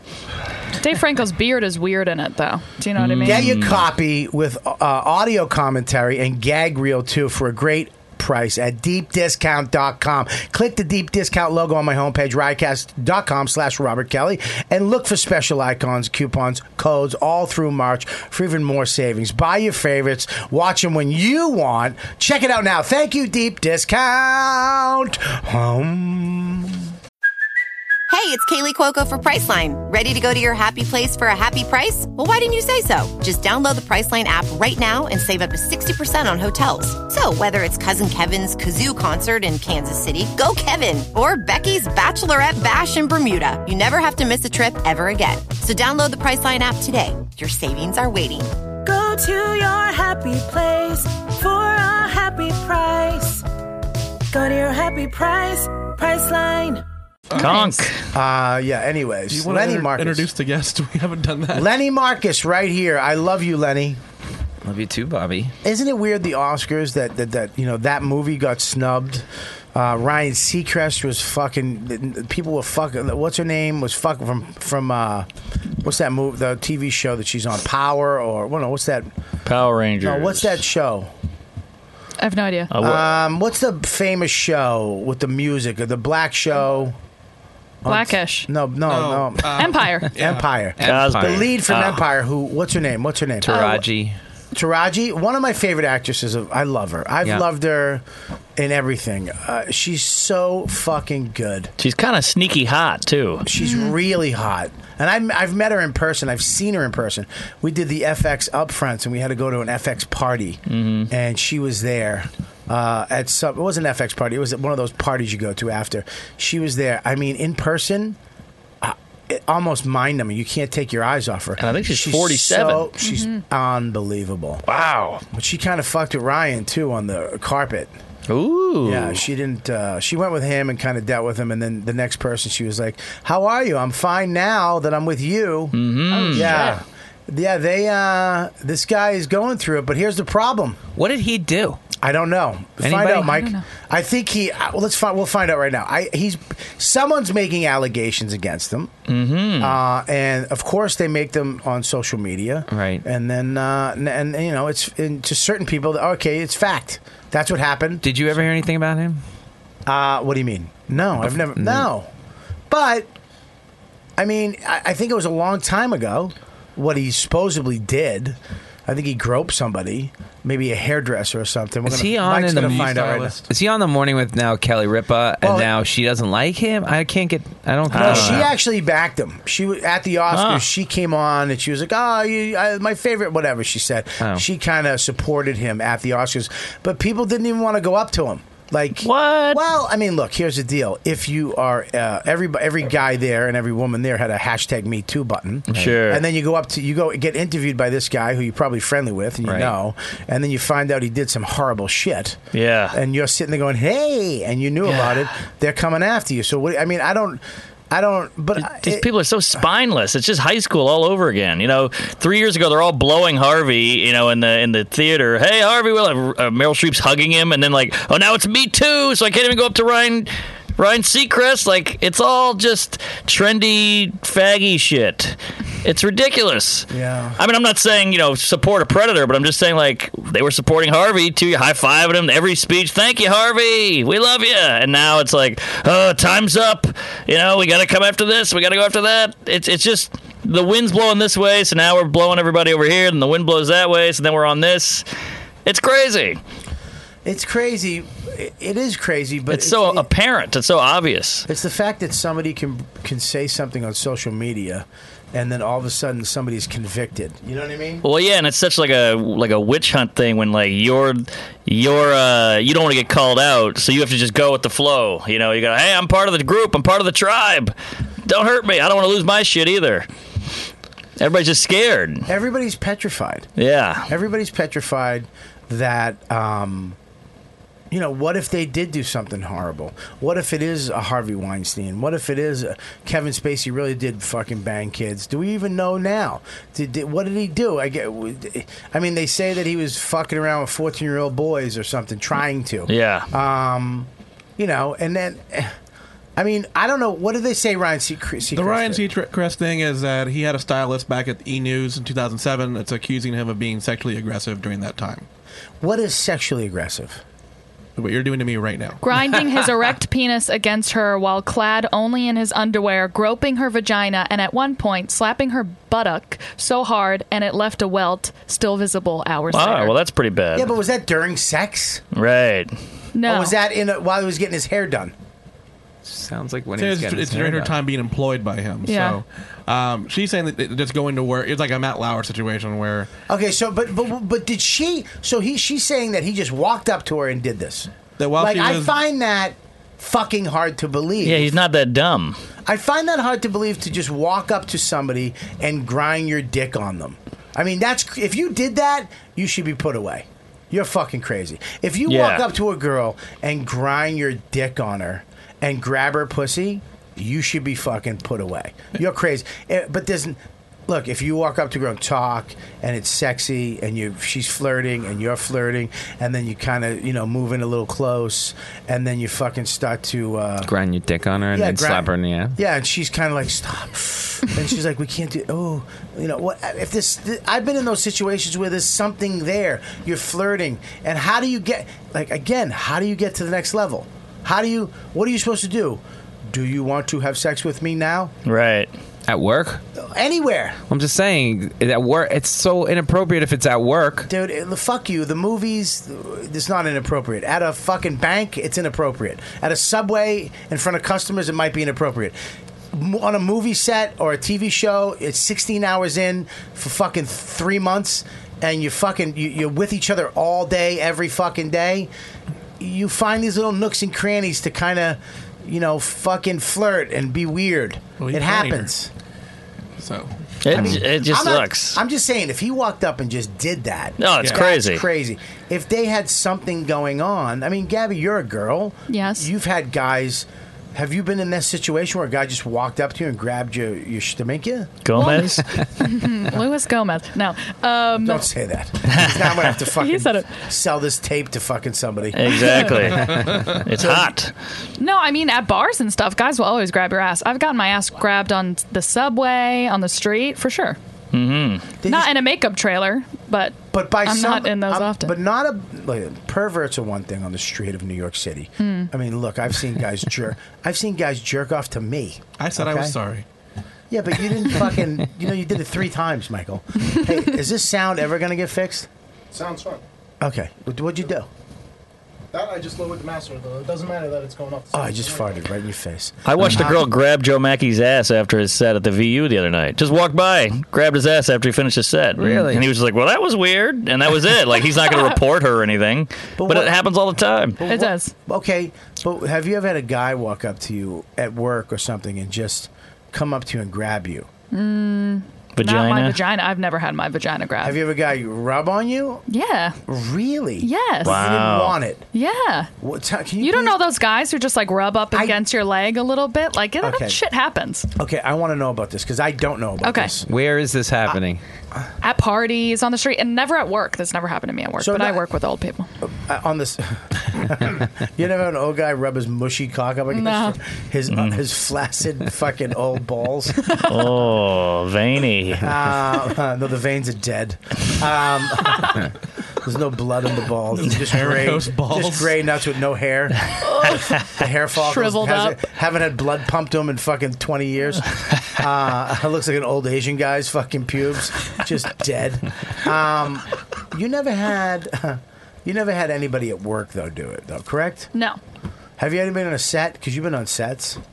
Dave Franco's beard is weird in it, though. Do you know what I mean? Mm. Get your copy with uh, audio commentary and gag reel too for a great price at deepdiscount.com. Click the deep discount logo on my homepage, riotcast.com slash Robert Kelly, and look for special icons, coupons, codes all through March for even more savings. Buy your favorites, watch them when you want. Check it out now. Thank you, Deep Discount. Um, Hey, it's Kaylee Cuoco for Priceline. Ready to go to your happy place for a happy price? Well, why didn't you say so? Just download the Priceline app right now and save up to 60% on hotels. So, whether it's Cousin Kevin's Kazoo concert in Kansas City, go Kevin, or Becky's Bachelorette Bash in Bermuda, you never have to miss a trip ever again. So, download the Priceline app today. Your savings are waiting. Go to your happy place for a happy price. Go to your happy price, Priceline. Conk. Oh, Uh, yeah, anyways. wanna Lenny inter- Marcus. introduce the guest. We haven't done that. Lenny Marcus right here. I love you, Lenny. Love you too, Bobby. Isn't it weird the Oscars that that, that you know that movie got snubbed? Uh, Ryan Seacrest was fucking. People were fucking. What's her name? Was fucking from from. Uh, what's that movie? The TV show that she's on, Power or well, no, what's that? Power Rangers. No, what's that show? I have no idea. um, what's the famous show with the music? The black show. Um, Blackish. No, no, no. um, No, uh, Empire. Yeah. Empire. Uh, Cosby. The lead from Ah. Empire. Who? What's her name? What's her name? Oh, Taraji. Taraji, one of my favorite actresses. Of, I love her. I've Yeah. loved her in everything. Uh, she's so fucking good. She's kind of sneaky hot too. She's really hot. And i I've met her in person. I've seen her in person. We did the FX upfronts, and we had to go to an FX party, and she was there. Uh, at some, it wasn't an FX party. It was at one of those parties you go to after. She was there. I mean, in person, uh, it, almost mind numbing. You can't take your eyes off her. And I think she's 47. So, she's unbelievable. Wow. But she kind of fucked with Ryan too on the carpet. Ooh. Yeah, she didn't. Uh, she went with him and kind of dealt with him, and then the next person, she was like, "How are you? I'm fine now that I'm with you." Mm-hmm. Oh, yeah, yeah. They uh, this guy is going through it, but here's the problem. What did he do? I don't know. Find Anybody? out, I Mike. don't know. I think he. uh, Well, let's find. We'll find out right now. I he's someone's making allegations against him, mm-hmm. uh, and of course they make them on social media, right? And then uh, and, and you know it's and to certain people. Okay, it's fact. That's what happened. Did you ever hear anything about him? Uh, what do you mean? No, I've never. No, but I mean, I, I think it was a long time ago. What he supposedly did, I think he groped somebody, maybe a hairdresser or something. We're Is gonna- he on Mike's in the gonna find out right now. Is he on the morning with now Kelly Ripa and now she doesn't like him? I can't get. I don't. I No, don't she know. actually backed him. She wa- at the Oscars. Huh. She came on and she was like, "Oh, you, I, my favorite, whatever." She said she kind of supported him at the Oscars, but people didn't even want to go up to him. Like what? Well, I mean, look. Here's the deal: if you are uh, every every guy there and every woman there had a hashtag Me Too button, Sure. and then you go up to you go get interviewed by this guy who you're probably friendly with, and you Right. know, and then you find out he did some horrible shit. Yeah. And you're sitting there going, "Hey," and you knew about it. They're coming after you. So what? I mean, I don't, I don't. But I- These people are so spineless. It's just high school all over again. You know, three years ago they're all blowing Harvey. You know, in the in the theater. Hey, Harvey, well, uh, Meryl Streep's hugging him, and then like, oh, now it's me too. So I can't even go up to Ryan Ryan Seacrest. Like, it's all just trendy faggy shit. It's ridiculous. Yeah. I mean, I'm not saying you know support a predator, but I'm just saying like they were supporting Harvey too, high fiving him every speech. Thank you, Harvey. We love you. And now it's like, oh, time's up. You know, we got to come after this. We got to go after that. It's it's just the wind's blowing this way, so now we're blowing everybody over here, and the wind blows that way, so then we're on this. It's crazy. it's crazy. It- It is crazy, but it's so apparent. It's so obvious. It's the fact that somebody can can say something on social media, and then all of a sudden somebody's convicted. You know what I mean? Well, yeah, and it's such like a like a witch hunt thing when like you're you're uh, you don't want to get called out, so you have to just go with the flow. You know, you go, hey, I'm part of the group, I'm part of the tribe. Don't hurt me. I don't want to lose my shit either. Everybody's just scared. Everybody's petrified. Yeah. Everybody's petrified that, um, you know, what if they did do something horrible? What if it is a Harvey Weinstein? What if it is a Kevin Spacey really did fucking bang kids? Do we even know now? Did, did what did he do? I get. I mean, they say that he was fucking around with fourteen-year-old boys or something, trying to. Yeah. Um, you know, and then, eh, I mean, I don't know. What did they say, Ryan Seacrest? The Ryan Seacrest thing is that he had a stylist back at E News in 2007 that's accusing him of being sexually aggressive during that time. What is sexually aggressive? What you're doing to me right now. Grinding his erect penis against her while clad only in his underwear, groping her vagina, and at one point slapping her buttock so hard and it left a welt still visible hours Wow. later. Well, that's pretty bad. Yeah, but was that during sex? right. No. Or was that in a, while he was getting his hair done? Sounds like So it's it's during her time being employed by him. Yeah. So um, she's saying that it- just going to work, it's like a Matt Lauer situation where Okay, so but but but did she? So he she's saying that he just walked up to her and did this. That while like she I was- find that fucking hard to believe. Yeah, he's not that dumb. I find that hard to believe to just walk up to somebody and grind your dick on them. I mean, that's if you did that, you should be put away. You're fucking crazy. If you walk Yeah. up to a girl and grind your dick on her and grab her pussy, you should be fucking put away. You're crazy. Eh, But there's look, if you walk up to a girl and talk and it's sexy and you she's flirting and you're flirting and then you kind of, you know, move in a little close and then you fucking start to uh, Grind your dick on her and Yeah, then grind- slap her in the ass. yeah, and she's kind of like, stop. and she's like, we can't do. Oh, you know what? If this, th- I've been in those situations where there's something there. You're flirting, and how do you get? Like again, how do you get to the next level? How do you? What are you supposed to do? Do you want to have sex with me now? Right. At work? Anywhere, I'm just saying at work. It's so inappropriate if it's at work. dude. it- fuck you. The movies, it's not inappropriate. At a fucking bank, it's inappropriate. At a subway in front of customers, it might be inappropriate. M- On a movie set or a TV show, it's 16 hours in for fucking three months, and you fucking you, you're with each other all day, every fucking day. You find these little nooks and crannies to kind of, you know, fucking flirt and be weird. you it can't either. happens. So It, it just I'm not- looks. I'm just saying, if he walked up and just did that, No, it's that's crazy. Crazy. If they had something going on, I mean, Gabby, you're a girl. Yes. You've had guys. Have you been in that situation where a guy just walked up to you and grabbed your your stomach? Gomez? Mm-hmm. Luis Gomez. No. Um, Don't say that. 'Cause Now I'm gonna have to fucking said it. sell this tape to fucking somebody. Exactly. It's hot. No, I mean at bars and stuff, guys will always grab your ass. I've gotten my ass grabbed on the subway, on the street, for sure. Mm-hmm. not in a makeup trailer, but but by I'm some, not in those I'm- often. But not a like, perverts are one thing on the street of New York City. Hmm. I mean, look, I've seen guys jerk. I've seen guys jerk off to me. I said I okay? was sorry. Yeah, but you didn't fucking. You know, you did it three times, Michael. Hey, is this sound ever gonna get fixed? Sounds fun. Okay, what, what'd you do? That I just lowered the master though. It doesn't matter that it's going off. The Oh, I just farted right in your face. I watched Uh-huh. a girl grab Joe Mackey's ass after his set at the VU the other night. Just walked by, grabbed his ass after he finished his set. Really? And he was just like, "Well, that was weird," and that was it. Like he's not going to report her or anything. But, it happens all the time. But what- Okay, but have you ever had a guy walk up to you at work or something and just come up to you and grab you? Mm, Not my Vagina? vagina. I've never had my vagina grabbed. Have you ever a guy rub on you? Yeah. Really? Yes. You didn't want it. Yeah. What, ti- can You, you, don't know those guys who just like rub up against your leg a little bit? Like, that Okay. shit happens. Okay, I want to know about this because I don't know about Okay. this. Where is this happening? At parties, on the street, and never at work. That's never happened to me at work, So but I not- work with old people. Uh, on this, you never had an old guy rub his mushy cock up against No. his uh, his flaccid fucking old balls. oh, veiny. Uh, no, the veins are dead. Um, there's no blood in the balls. It's just gray, Varicose balls. just gray nuts with no hair. the hair follicles Shriveled hasn't- up. Haven't had blood pumped to them in fucking 20 years. Uh, it looks like an old Asian guy's fucking pubes, just dead. Um, you never had, you never had anybody at work though do it though, correct? No. Have you ever been on a set? Because you've been on sets.